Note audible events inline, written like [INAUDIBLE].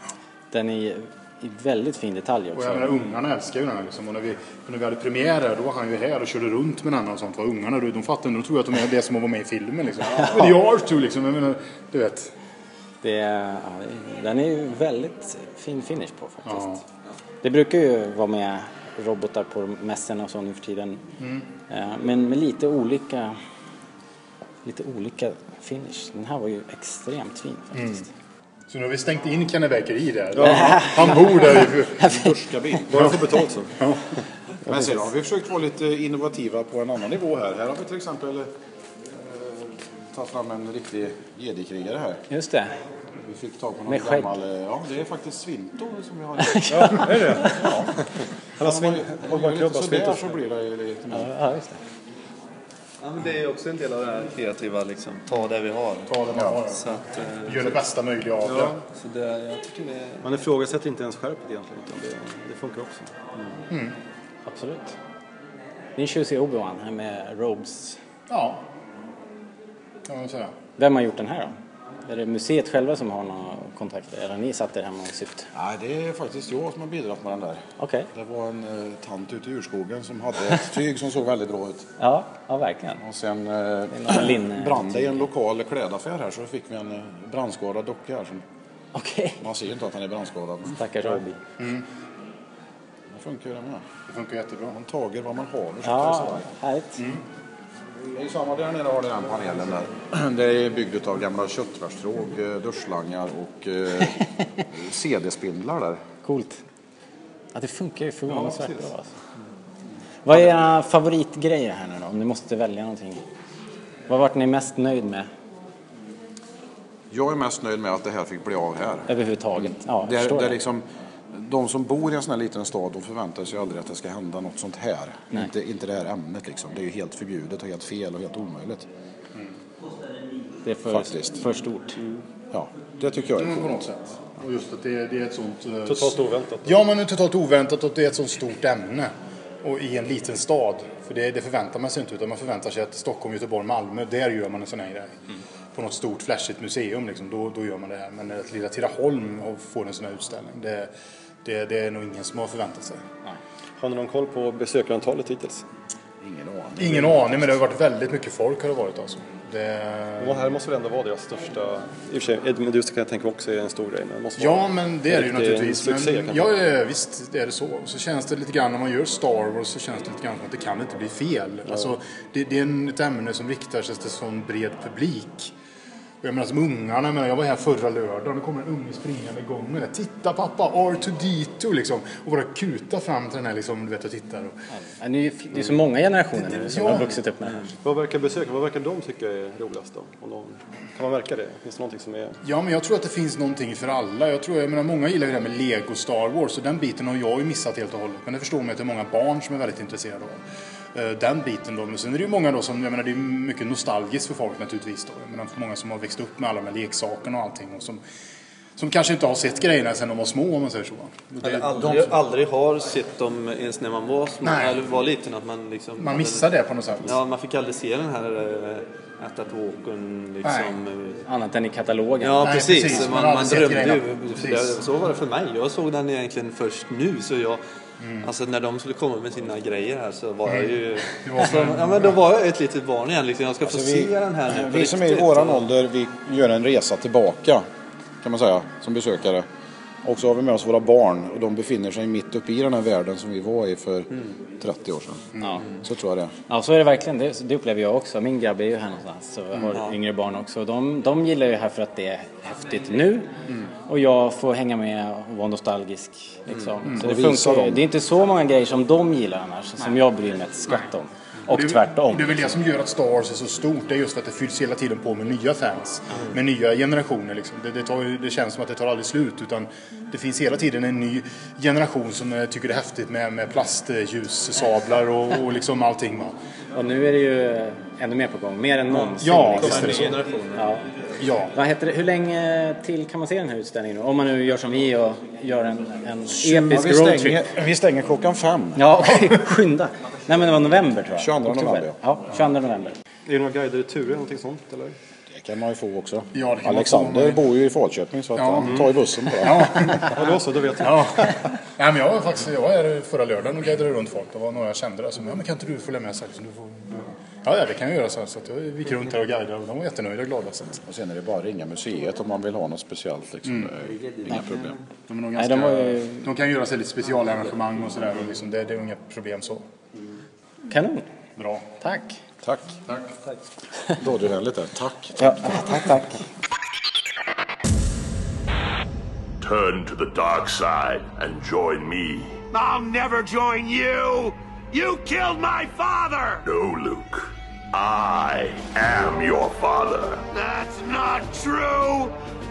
Den är i väldigt fin detalj Och också. jag menar, ungarna älskar ju den här liksom. Och när vi, när vi hade premiär då var han ju här och körde runt med den och sånt. Var ungarna, då, de fattar inte, de tror att de är det som att vara med i filmen liksom. Det är R2 liksom, jag menar, du vet. Det är, ja, den är ju väldigt fin finish på faktiskt. Ja. Det brukar ju vara med robotar på mässorna och så nu för tiden. Mm. Eh, Men med lite olika, lite olika finish. Den här var ju extremt fin faktiskt. Så nu har vi stängt in Kenny Baker i där. Han bor där [LAUGHS] ju. Duschkabin. Bara få betalt så. Men sen har vi försökt vara lite innovativa på en annan nivå här. Här har vi till exempel eh, tagit fram en riktig jedi-krigare här. Just det. Vi fick tag på någon Med skägg. gammal... eh, Ja, det är faktiskt Svinto som vi har. [LAUGHS] Är det Han har svin... Om man klubbar så där Svinto. så blir det lite mer. Ja, just det. Ja, men det är också en del av det här kreativa, liksom. ta det vi har. Ta det man har. Så att, eh, Gör det bästa möjliga av ja, det. så det, jag tycker det är... Man ifrågasätter inte ens skärpet egentligen, utan det, det funkar också. Absolut. Det är en tjusig Obi-Wan här med robes. Ja. Kan man säga. Vem har gjort den här då? Är det museet själva som har några kontakter eller ni satt er hemma och sytt? Nej, det är faktiskt jag som har bidragit med den där. Okej. Det var en eh, tant ute i urskogen som hade ett tyg som såg väldigt bra ut. Ja, ja verkligen. Och sen eh, brann det i en lokal klädaffär här så fick vi en eh, brandskadad docka här. Som, Okej. man ser ju inte att han är brandskadad. Stackars Obi. Det funkar ju det med. Det funkar jättebra. Man tager vad man har. Ja, härligt. Det är samma där nere har ni den panelen där. [CLEARS THROAT] Det är byggt av gamla köttfärstråg, eh, duschslangar och eh, [LAUGHS] CD-spindlar där. Coolt. Ja, det funkar ju förvånansvärt bra alltså. Vad är era favoritgrejer här nu då? Om ni måste välja någonting. Vad vart ni mest nöjd med Jag är mest nöjd med att det här fick bli av här. överhuvudtaget? Ja, jag Det, förstår det det. liksom, de som bor i en sån här liten stad de förväntar sig aldrig att det ska hända något sånt här. Nej. Inte, inte det här ämnet liksom. Det är ju helt förbjudet och helt fel och helt omöjligt. Det är för, faktiskt. för stort. Ja, det tycker jag är Mm, På coolt. något sätt. Och just att det, det är ett sånt... eh, Totalt oväntat. Ja, men det är totalt oväntat och det är ett sånt stort ämne. Och i en liten stad. För det, det förväntar man sig inte utan man förväntar sig att Stockholm, Göteborg, Malmö, där gör man en sån här grej. På något stort flashigt museum liksom, då, då gör man det här. Men att lilla Tidaholm får en sån här utställning, det, det, det är nog ingen som har förväntat sig. Har ni någon koll på besökarantalet hittills? Ingen aning. Ingen aning, men det har varit väldigt mycket folk har det varit alltså. Det... Och här måste väl ändå vara deras största... I och för sig, Ed Medusa kan jag tänka mig också är en stor grej. Men det måste Ja, vara men det är det ju en naturligtvis. Succé, Men, kanske. ja, ja, visst det är det så. Så känns det lite grann när man gör Star Wars så känns det lite grann som att det kan inte bli fel. Alltså, det, det är en, ett ämne som riktar sig till sån bred publik. Och jag menar som ungarna, jag, menar, jag var här förra lördagen, och kommer en unge springande igång med det. Titta pappa, R2D2 liksom. Och bara kuta fram till den här liksom, du vet, och tittar. Och, Ja, det är ju- det så många generationer nu som Ja. har vuxit upp med det här. Vad verkar besöka, vad verkar de tycka är roligast då? Om de, kan man märka det? Finns det någonting som är... Ja, men jag tror att det finns någonting för alla. Jag tror, jag menar, många gillar ju det här med Lego Star Wars och den biten har jag ju missat helt och hållet. Men det förstår man att det är många barn som är väldigt intresserade av. Eh, Den biten då. Men sen är det ju många då som, jag menar det är mycket nostalgiskt för folk naturligtvis då. Jag menar för många som har växt upp med alla de här leksakerna och allting och som, som kanske inte har sett grejerna sen de var små om man säger så. Det- Eller de- aldrig, aldrig har sett dem ens när man var små, Nej. eller var liten. Att man liksom... Man missar det på något sätt. Ja, man fick aldrig se den här äh, At That Walken liksom. eh, Annat än i katalogen. Ja, Nej, precis. precis. Man Man, man aldrig drömde ju. Så var det för mig. Jag såg den egentligen först nu. Så jag, Mm. Alltså när de skulle komma med sina grejer här så var jag ju... var Alltså, ja, men då var jag ett litet barn igen. Liksom. Jag ska få Alltså, vi- se den här nu Vi som är i våran ålder, vi gör en resa tillbaka kan man säga som besökare. Och så har vi med oss våra barn och de befinner sig mitt uppe i den här världen som vi var i för 30 år sedan. Ja. Så tror jag det. Ja, så är det verkligen. Det, det upplever jag också. Min grabb är ju här någonstans och har yngre barn också. De, de gillar ju det här för att det är häftigt nu. Och jag får hänga med och vara nostalgisk. Liksom. Så det funkar dem. Det är inte så många grejer som de gillar annars, som jag bryr mig ett skvatt om. Och det, är- tvärtom. Det är väl det som gör att Star Wars är så stort. Det är just att det fylls hela tiden på med nya fans. Med nya generationer liksom. Det, det, tar, det känns som att det tar aldrig slut. Utan det finns hela tiden en ny generation som eh, tycker det är häftigt med, med plastljussablar och, och liksom allting. Va? [LAUGHS] Och nu är det ju ännu mer på gång. Mer än någonsin. Ja, liksom. visst är det så. Ja. Ja. Vad heter det? Hur länge till kan man se den här utställningen? Om man nu gör som vi och gör en, en episk vi, roadtrip. stänger, vi stänger klockan fem. Ja, okej. [LAUGHS] Skynda. Nej, men det var november tror jag. 22 Oktober. november. Ja, 22 november. Är det några guidade turer, någonting sånt eller? Det kan man ju få också. Ja, det kan man Alexander bor ju i Falköping så att Ja. han tar ju bussen bara. Ja. [LAUGHS] Ja, då så, då vet jag. Ja. Nej, men jag var faktiskt jag var här förra lördagen och guidade runt folk. Det var några jag kände där som ja, men kan inte du följa med? Så så du får... Ja, ja, det kan jag göra. Så, här. så att jag gick runt här och guidade och de var jättenöjda och glada. Så Och sen är det bara att ringa museet om man vill ha något speciellt. Liksom. Det är Inga problem. de, är nog Nej, ganska, de var de kan göra sig lite specialarrangemang och sådär. Och liksom, det, det är inga problem så. Kanon. Bra. Tack. Tack. Tack. [LAUGHS] Radiovänligt där. Tack. Ja, tack, tack. Turn to the dark side and join me. I'll never join you! You killed my father! No, Luke. I am your father. That's not true!